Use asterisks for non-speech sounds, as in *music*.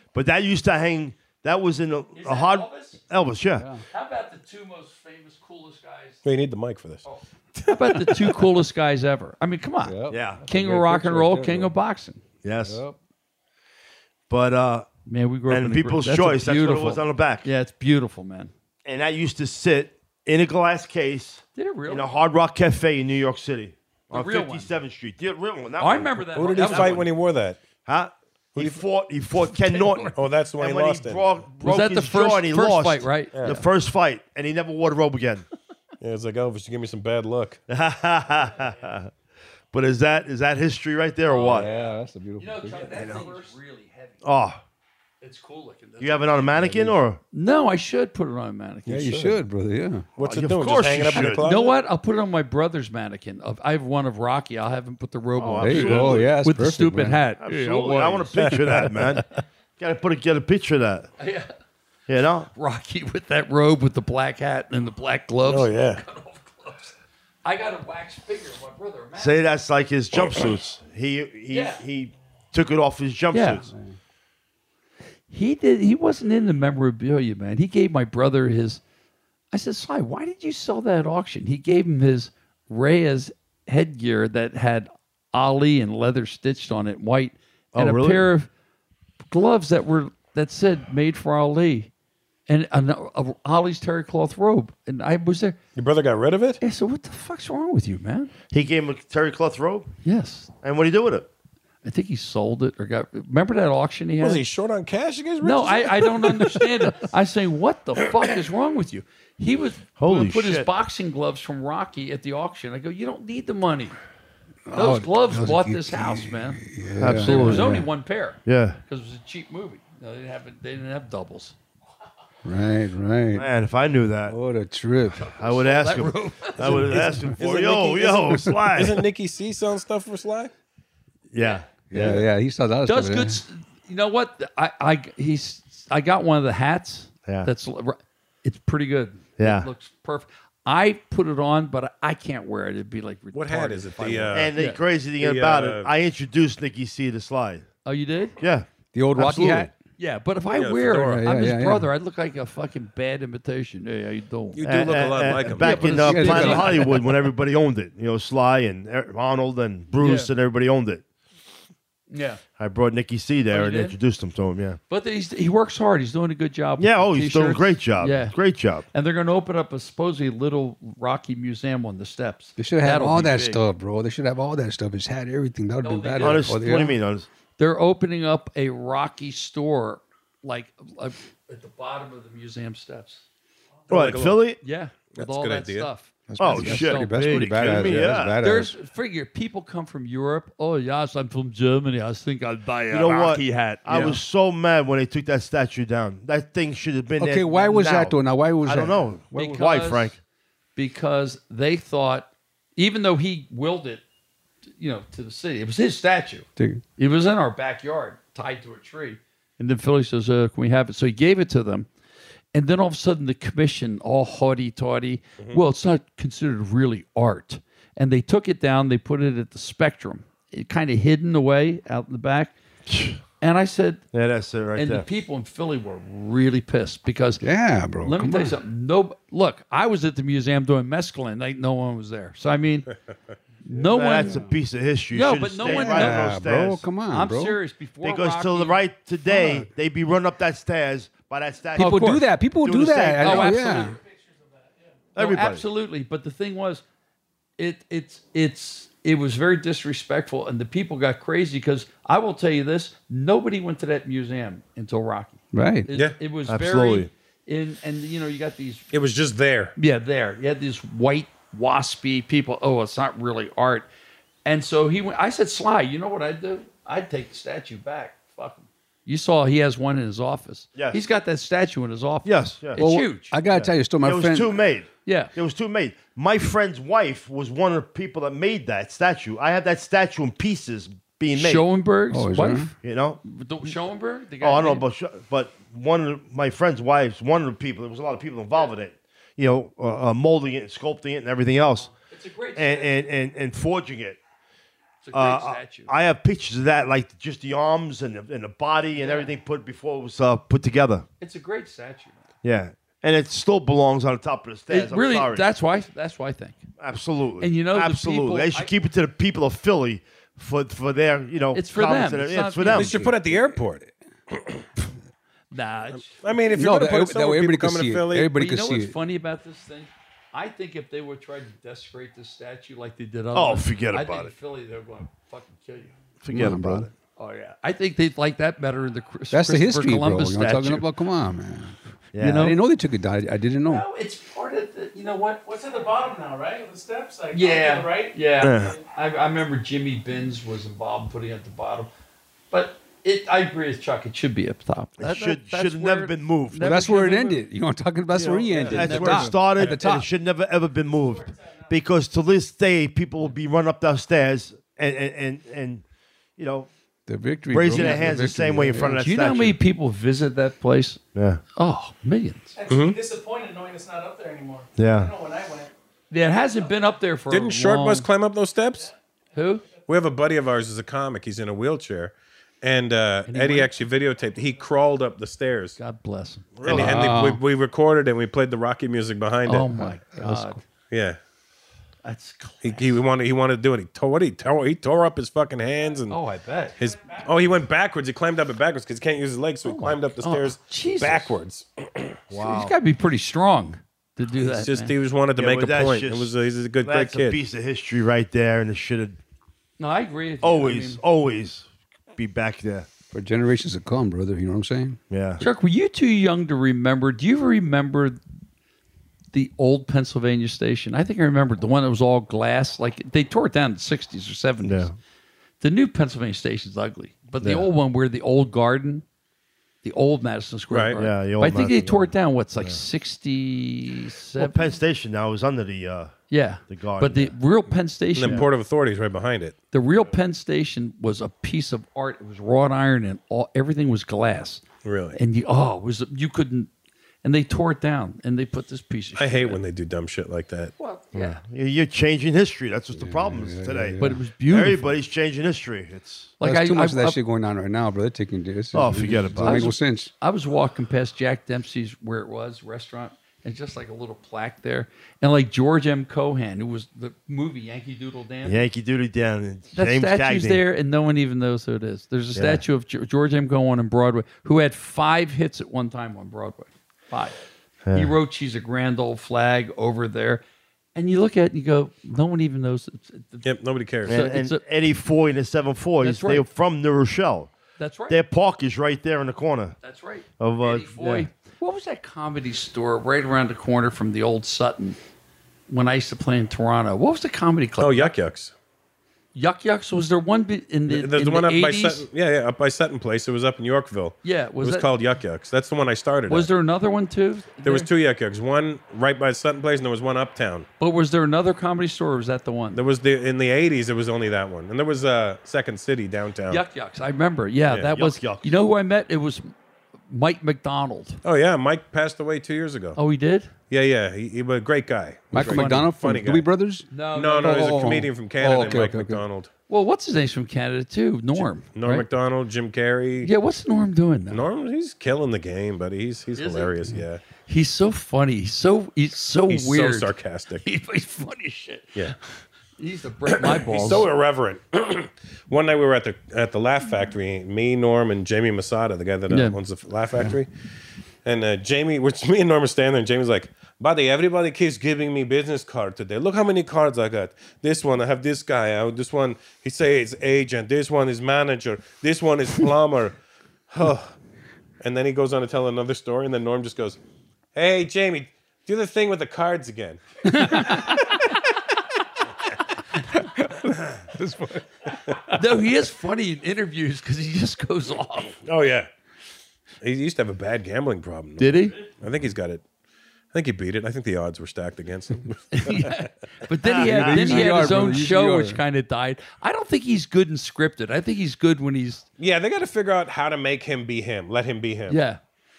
But that used to hang. That was in a, a hard Elvis. yeah. How about the two most famous, coolest guys? Well, you need the mic for this. How about the two coolest guys ever? I mean, come on. Yeah. King of rock and roll, king of boxing. *laughs* Yes. But uh, man, we grew up and in a gr- People's that's a Choice. That's what it beautiful- was on the back. Yeah, it's beautiful, man. And that used to sit in a glass case in a Hard Rock Cafe in New York City The on real one. 57th Street. The real one. that Oh, I one. remember that Who one. did he That was fight that one. when he wore that? Huh? He, fought. He fought *laughs* Ken Norton. Oh, that's the one and he when lost He in. broke, Was broke that the his jaw first- and he first lost. fight, right? Yeah. The first fight, and he never wore the robe again. *laughs* Yeah, it's like Elvis. You give me some bad luck. *laughs* but is that is that history right there or what? Oh, Yeah, that's a beautiful. You know, Chuck, that thing is really heavy. Oh, It's cool looking. you have it on a mannequin or? No, I should put it on a mannequin. Yeah, you should, brother. Yeah. What's it doing, just Uh, course hanging Oh, you up in the should. closet? You know what? I'll put it on my brother's mannequin. Of- I have one of Rocky. I'll have him put the robe on. There you go. Yeah, it's with the perfect, stupid man. hat. Absolutely. Oh, I want a picture of that, man. Got to put a, get a picture of that. *laughs* Yeah. You know, Rocky with that robe with the black hat and the black gloves. Oh, yeah. Cut-off gloves. I got a wax figure of my brother. Matt. say that's like his jumpsuits. He he he took it off his jumpsuits. He did. He wasn't into memorabilia, man. He gave my brother his. I said, "Sly, why did you sell that at auction?" He gave him his Reyes headgear that had Ali and leather stitched on it, white, Oh, and a really? pair of gloves that were that said "Made for Ali," and an, a Ali's terry cloth robe. And I was there. Your brother got rid of it. Yeah. So what the fuck's wrong with you, man? He gave him a terry cloth robe. Yes. And what did he do with it? I think he sold it or got. Remember that auction he had? Was he short on cash against? No, Richardson? I, I don't understand it. I say, what the fuck is wrong with you? He was Holy put his shit. boxing gloves from Rocky at the auction. I go, you don't need the money. Oh, Those it gloves doesn't bought get- this house, man. e- Yeah. There was Absolutely, only yeah. one pair. Yeah. because it was a cheap movie. No, they didn't have they didn't have doubles. Right, right. Man, if I knew that, what a trip! I would ask him. *laughs* I would *laughs* ask him for Isn't yo Nikki- yo isn't- Sly. Isn't Nikki C selling stuff for Sly? Yeah, yeah, yeah. He saw that. Does good. s- You know what? I I he's I got one of the hats. Yeah. that's it's pretty good. Yeah. it looks perfect. I put it on, but I can't wear it. It'd be like What hat retarded is it? if I The, wore it. uh, and the Yeah. crazy thing about it, I introduced Nikki C to Sly. Oh, you did? Yeah, the old Absolutely. Yeah, but if I Yeah, wear fedora. it, Yeah, I'm his yeah, yeah. brother. I'd look like a fucking bad imitation. Hey, how you doing? You do look a lot like him. Back Yeah, in but uh, it's- Planet Hollywood, when everybody owned it, you know, Sly and Er- Arnold and Bruce Yeah. and everybody owned it. *laughs* Yeah, I brought Nikki C there Oh, you and did? introduced him to him. Yeah, but he's, he works hard. He's doing a good job. yeah. with Oh, the he's doing a t-shirts. great job. Yeah, great job. and they're going to open up a supposedly little Rocky museum on the steps. They should have That'll all be that big. stuff, bro. They should have all that stuff. It's had everything. That would be bad. Honest- what do you mean, honest? They're opening up a Rocky store, like, like at the bottom of the museum steps. Right, Philly? Yeah, with That's all a good that idea. stuff. That's Oh, pretty- that's shit. So pretty- that's pretty big. badass, yeah, that's Yeah. badass. There's figure people come from Europe. Oh yes, I'm from Germany. I think I'd buy a You know what? Rocky hat. I Yeah. was so mad when they took that statue down. That thing should have been Okay, there why was now. that though? Now, why was I don't that? know. Why- why, Frank? Because they thought, even though he willed it, you know, to the city, it was his statue. Dude. It was in our backyard, tied to a tree. And then Philly says, uh, "Can we have it?" So he gave it to them, and then all of a sudden, the commission, all haughty toddy, well, it's not considered really art. And they took it down. They put it at the Spectrum, it kind of hidden away out in the back. And I said, "Yeah, that's it right and there." the people in Philly were really pissed because yeah, bro. Let me come tell you on. something. No, look, I was at the museum doing mescaline. Like no one was there. So *laughs* I mean, no one. That's a piece of history. You No, should've but no stayed one. right no- on those stairs. I'm serious. Before because Rocky, till the right today, they'd be running up that stairs by that statue. People do that. People Doing do the same that. thing. I know, Oh, yeah. absolutely. No, Everybody. absolutely. But the thing was, it it's it's it was very disrespectful, and the people got crazy because I will tell you this: nobody went to that museum until Rocky. Right. It, Yeah. It was Absolutely. very. In, and you know you got these It was just there. Yeah, there. You had these white waspy people. Oh, it's not really art. And so he went. I said, Sly, you know what I'd do? I'd take the statue back. Fuck him. You saw he has one in his office. Yes. He's got that statue in his office. Yes, yes. It's huge. I gotta tell you, still my there was friend- two made. Yeah, there was two made. My friend's wife was one of the people that made that statue. I had that statue in pieces being made. Schoenberg's Oh, is that wife? right? you know. The- Schoenberg? The guy Oh, I know, named- but sh- but one of the- my friend's wives, one of the people. There was a lot of people involved in it. You know, uh, uh, molding it, and sculpting it, and everything else. It's a great and and and, and forging it. It's a great Uh, statue. I have pictures of that, like just the arms and the, and the body and everything put before it was uh, put together. It's a great statue. Yeah, and it still belongs on the top of the stairs. It really, I'm sorry. that's why. That's why I think. absolutely. And you know, the absolutely, people- they should I- keep it to the people of Philly for for their you know. It's for comments them. and- It's yeah, not- it's for them. They should put it at the airport. Nah. I mean, if you're going No, to that- put it that somewhere, way everybody people can coming see to it. Philly, Everybody But can you know see what's it. funny about this thing? I think if they were trying to desecrate the statue like they did, other Oh, ones, forget I about think it. Philly, they're going to fucking kill you. Forget Nah, about bro. it. Oh yeah, I think they'd like that better than the Chris- That's the Christopher history, bro. You Columbus know what I'm statue. talking about? Come on, man. Yeah. You know, I didn't know they took it down. I, I didn't know. No, it's part of the. You know what? What's at the bottom now, right? Of The steps, like Yeah, okay, right. Yeah, I, I remember Jimmy Benz was involved in putting it at the bottom, but it. I agree with Chuck. It should be up top. It should should have never been moved. Well, that's where it ended. You know what I'm talking about? That's You where know, he ended. That's at the where top. it started. At the And top. it should never ever been moved because to this day people will be run up those stairs and and and, and you know the victory raising bro. their Yeah, the hands the victory, same way in yeah. front of that Do you know how statue. many people visit that place? Yeah. Mm-hmm. Oh, millions. Actually, disappointed knowing it's not up there anymore. Yeah. I know when I went. Yeah, it hasn't been up there for. Didn't a Short long... Bus climb up those steps? Who? We have a buddy of ours who's a comic. He's in a wheelchair. And uh, Eddie actually videotaped. He crawled up the stairs. God bless him. And, and Wow. they- we, we recorded and we played the Rocky music behind it. Oh, my That was God. cool. Yeah. That's he, he wanted he wanted to do it. He tore what he tore he tore up his fucking hands and Oh, I bet. his *laughs* oh he went backwards. He climbed up it backwards because he can't use his legs, so he climbed up the Oh, God. stairs Jesus. backwards. He's got to be pretty strong to do He's that. just- man. he was wanted to Yeah, make well, a that's point. just- it was a, he's a good great that's kid. a piece of history right there, and it should have No, I agree. With you. always I mean, always be back there. For generations to come, brother. You know what I'm saying? Yeah. Chuck, were you too young to remember? Do you remember the old Pennsylvania station? I think I remember the one that was all glass. Like they tore it down in the 60s or 70s. The new Pennsylvania station's ugly, but the Yeah. old one where the old garden, the old Madison Square Right. Garden. Yeah, the But old I think they Madison tore it down, what's like 67? Well, Penn Station now is under the uh, yeah. the guard. But the real Penn Station. and then Port of Authorities right behind it. The real Penn Station was a piece of art. It was wrought iron and all everything was glass. Really? And you oh, it was you couldn't and they tore it down and they put this piece of I shit hate in. when they do dumb shit like that. Well, yeah. You're you're changing history. That's what the problem is today. yeah. But it was beautiful. Everybody's changing history. It's There's too much of that shit going on right now, brother. Taking this. Oh, forget it about doesn't it. make no sense. I was walking past Jack Dempsey's where it was restaurant, and just like a little plaque there, and like George M. Cohan, who was the movie Yankee Doodle Dan. Yankee Doodle Down and That James statue's Cagney. there, and no one even knows who it is. There's a Yeah. statue of Ge- George M. Cohan on Broadway, who had five hits at one time on Broadway. Five. He Yeah. wrote "She's a Grand Old Flag" over there, and you look at it and you go, no one even knows. Yep, nobody cares. And, and Eddie Foy and the seven That's Foys, right. they're from New Rochelle. That's right. Their park is right there in the corner. That's right. Of uh, Boy, what was that comedy store right around the corner from the old Sutton when I used to play in Toronto? What was the comedy club? Oh, Yuck Yucks. Yuck Yucks was there one bit in the, The, the in one the up 80s? by Sutton, yeah, yeah, up by Sutton Place. It was up in Yorkville. Yeah, was it was that- called Yuck Yucks. That's the one I started. Was at. there another one too? there, was two Yuck Yucks. One right by Sutton Place, and there was one uptown. But was there another comedy store? or Was that the one? There was the in the '80s. There was only that one, and there was uh, Second City downtown. Yuck Yucks. I remember. Yeah, Oh. Yeah. that Yuck was. Yucks. You know who I met? It was Mike McDonald. Oh yeah, Mike passed away two years ago. Oh, he did. Yeah, yeah, he, he was a great guy. Michael Great. McDonald from funny guy. Doobie Brothers? No, no, No, no, no. He's no. a comedian from Canada. Oh, okay, Mike okay, okay. McDonald, Well, what's his name's from Canada too? Norm. Norm right? McDonald, Jim Carrey. Yeah, what's Norm doing now? Norm, he's killing the game, buddy. He's he's hilarious. Yeah, He's so funny. He's so he's so he's weird. so sarcastic. *laughs* He plays funny as shit. Yeah. He used to *clears throat* break my balls. He's so irreverent. *clears throat* One night we were at the at the Laugh Factory. Me, Norm, and Jamie Masada, the guy that uh, Yeah. owns the Laugh Factory, and uh, Jamie, which me and Norm are standing there, and Jamie's like, "Buddy, everybody keeps giving me business card today. Look how many cards I got. This one, I have this guy. I have this one, he says agent. This one is manager. This one is plumber." *laughs* Oh. And then he goes on to tell another story, and then Norm just goes, "Hey, Jamie, do the thing with the cards again." *laughs* no, he is funny in interviews because he just goes off. Oh yeah, he used to have a bad gambling problem. Did he? I think he's got it. I think he beat it. I think the odds were stacked against him. *laughs* But *laughs* then he They had, then he usually had are, his brother. own They usually show, are. which kind of died. I don't think he's good in scripted. I think he's good when he's yeah, they got to figure out how to make him be him. Let him be him. yeah,